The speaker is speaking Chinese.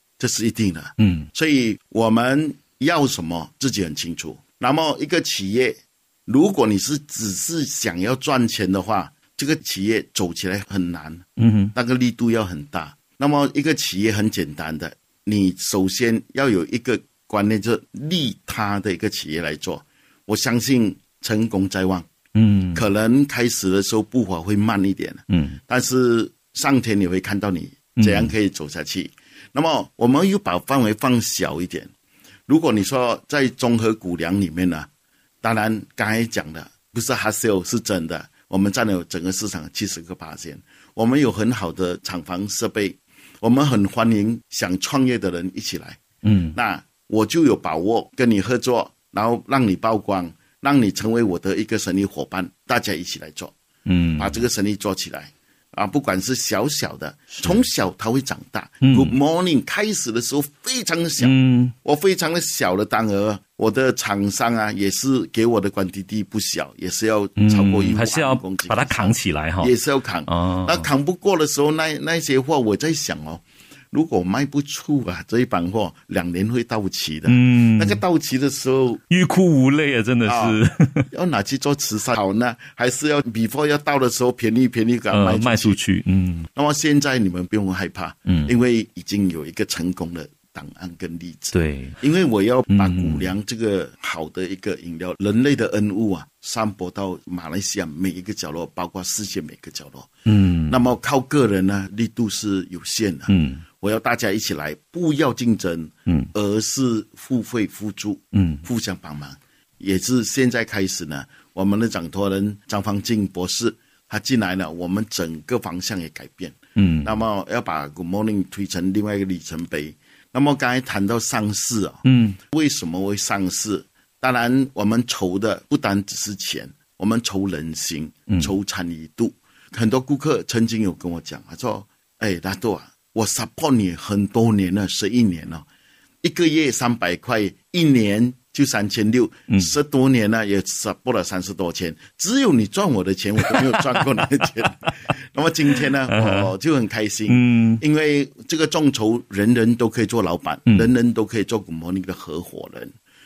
这是一定的。嗯所以我们要什么自己很清楚。那么一个企业，如果你是只是想要赚钱的话，这个企业走起来很难，嗯哼那个力度要很大。那么一个企业很简单的，你首先要有一个观念，就是利他的一个企业来做。我相信成功在望，嗯可能开始的时候步伐会慢一点，嗯但是上天也会看到你怎样可以走下去。那么我们又把范围放小一点。如果你说在综合谷粮里面呢，当然刚才讲的不是哈 sale 是真的，我们占了整个市场七十个八千，我们有很好的厂房设备，我们很欢迎想创业的人一起来。嗯那我就有把握跟你合作，然后让你曝光，让你成为我的一个生意伙伴，大家一起来做。嗯把这个生意做起来。啊，不管是小小的，从小他会长大。Good morning，开始的时候非常小，嗯我非常的小的单额，我的厂商啊也是给我的关滴滴不小，也是要超过一嗯还是要万公斤，把它扛起来哈。也是要扛。哦那扛不过的时候，那那些货我在想哦，如果我卖不出啊，这一版货两年会到期的。嗯，那个到期的时 候，欲哭无泪啊，真的是，要拿去做慈善好呢，还是要 before 要到的时候便宜便宜给它呃，卖卖出出去去，嗯那么现在你们不用害怕，嗯，因为已经有一个成功的档案跟例子。对，因为我要把谷粮这个好的一个饮料，人类的恩物啊，散播到马来西亚每一个角落，包括世界每个角落。嗯那么靠个人呢，力度是有限的。嗯我要大家一起来，不要竞争，嗯而是互惠互助，嗯互相帮忙。也是现在开始呢，我们的掌舵人张方静博士他进来了，我们整个方向也改变。嗯那么要把 Good Morning 推成另外一个里程碑。那么刚才谈到上市啊，嗯为什么会上市？当然，我们愁的不单只是钱，我们愁人心，嗯愁参与度。很多顾客曾经有跟我讲，他说：“哎，拉豆啊，我 support 你很多年了，十一年了，一个月三百块，一年就三千六，十多年了也 support 了三十多千，只有你赚我的钱，我都没有赚过你的钱。那么今天呢，我就很开心，嗯因为这个众筹，人人都可以做老板，人人都可以做 Good Morning 的合伙人。